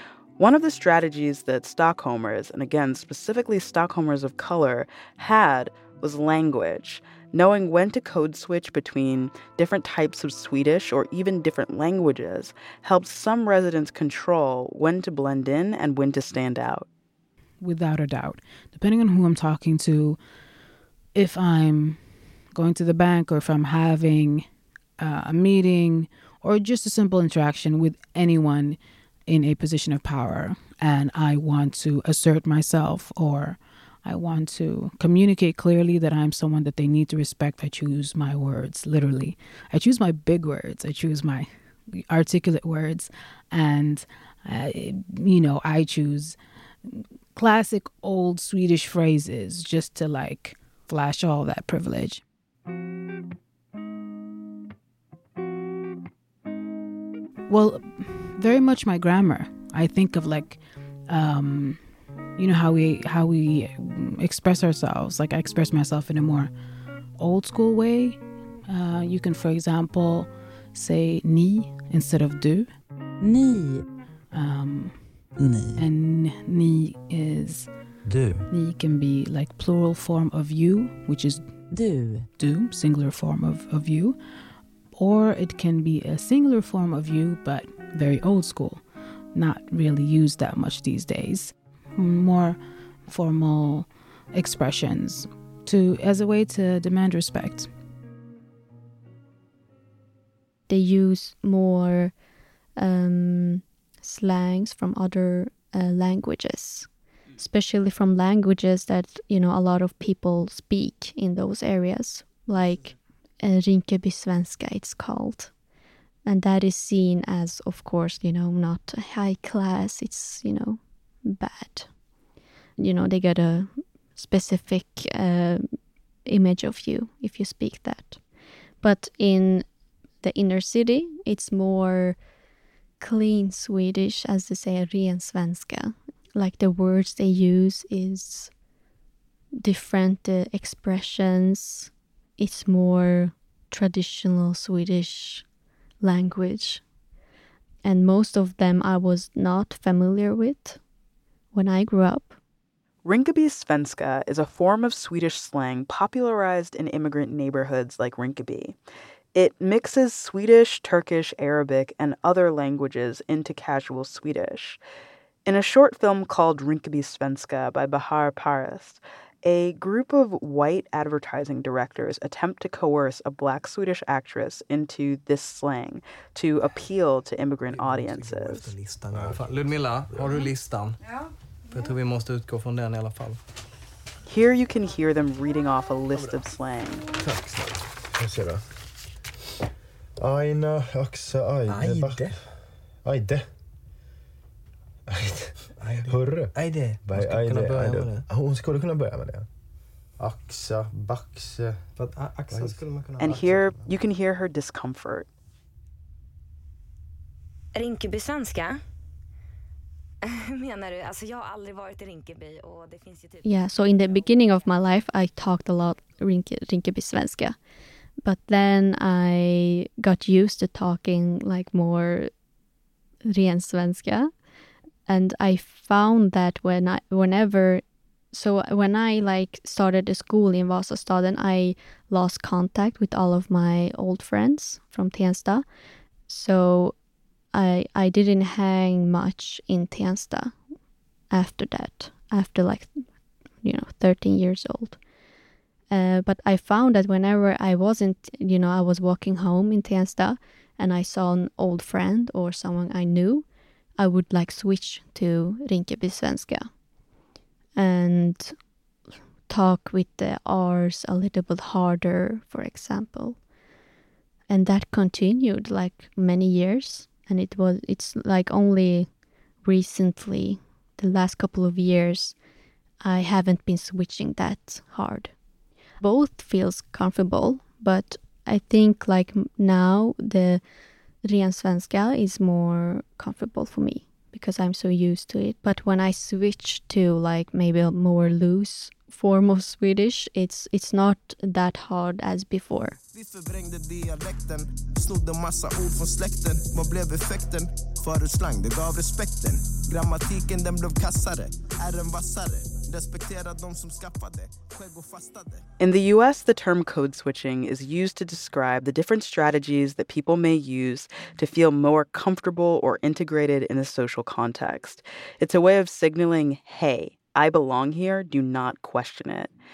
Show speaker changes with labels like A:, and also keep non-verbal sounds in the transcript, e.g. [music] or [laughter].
A: One of the strategies that Stockholmers, and again, specifically Stockholmers of color, had was language knowing when to code switch between different types of Swedish or even different languages helps some residents control when to blend in and when to stand out.
B: Without a doubt. Depending on who I'm talking to, if I'm going to the bank or if I'm having uh, a meeting or just a simple interaction with anyone in a position of power and I want to assert myself or I want to communicate clearly that I'm someone that they need to respect. I choose my words, literally. I choose my big words. I choose my articulate words. And, uh, you know, I choose classic old Swedish phrases just to like flash all that privilege. Well, very much my grammar. I think of like, um, you know how we how we express ourselves. Like i express myself in a more old school way. Uh, you can for example say ni instead of du.
C: Ni.
B: um,
C: Ni.
B: and ni is
C: Du.
B: ni can be like plural form of you which is
C: du.
B: du singular form of, of you. Or it can be a singular form of you but very old school. Not really used that much these days more formal expressions to as a way to demand respect.
D: They use more um, slangs from other uh, languages, especially from languages that you know a lot of people speak in those areas, like uh, Rinkeby svenska. It's called. And that is seen as, of course, you know, not high class. It's, you know, bad. You know, they get a specific uh, image of you if you speak that. But in the inner city, it's more clean Swedish, as they say, ren svenska. Like the words they use is different uh, expressions. It's more traditional Swedish language. And most of them I was not familiar with when I grew up.
A: Rinkeby svenska is a form of Swedish slang popularized in immigrant neighborhoods like Rinkeby. It mixes Swedish, Turkish, Arabic, and other languages into casual Swedish. In a short film called Rinkeby Svenska by Bahar Pars, a group of white advertising directors attempt to coerce a black Swedish actress into this slang to appeal to immigrant audiences.
E: listan i alla fall. Ludmilla, har du listan?
F: Ja.
E: Jag tror vi måste utgå från den i alla fall.
A: Here you can hear them reading off a list of slang.
E: Tack snälla.
F: Jag ser det. Aina, Axa, Aide.
E: Aide.
F: Aide. Aide. [laughs] Hörru.
E: Aide. Man skulle kunna börja med det.
F: Hon skulle kunna börja med det. Axa, Baxe.
E: Axa skulle man kunna...
A: And here you can hear her discomfort.
G: Rinkeby svenska. [laughs] menar du? Alltså jag har aldrig varit i Rinkeby och det finns ju typ...
D: Yeah, so in the beginning of my life, I talked a lot Rinke, Rinkeby svenska. But then I got used to talking like more ren svenska. And I found that when I, whenever, so when I like started a school in Vasastaden, I lost contact with all of my old friends from Tensta. So I I didn't hang much in Tensta after that, after like you know 13 years old. Uh, but I found that whenever I wasn't, you know, I was walking home in Tensta and I saw an old friend or someone I knew, I would like switch to Rinkeby svenska and talk with the R's a little bit harder, for example. And that continued like many years and it was it's like only recently the last couple of years i haven't been switching that hard. Both feels comfortable but i think like now the ren svenska is more comfortable for me because i'm so used to it. But when i switch to like maybe a more loose form of Swedish. It's it's not that hard as before.
H: Vi förvrängde dialekten, snodde massa ord från släkten. Vad blev effekten? Förut slang, det gav respekten. Grammatiken den blev kassare, är vassare. Respektera de som skaffade, skägg och fastade.
A: In the US, the term code switching is used to describe the different strategies that people may use to feel more comfortable or integrated in a social context. It's a way of signaling, hey, I belong here, do not question it.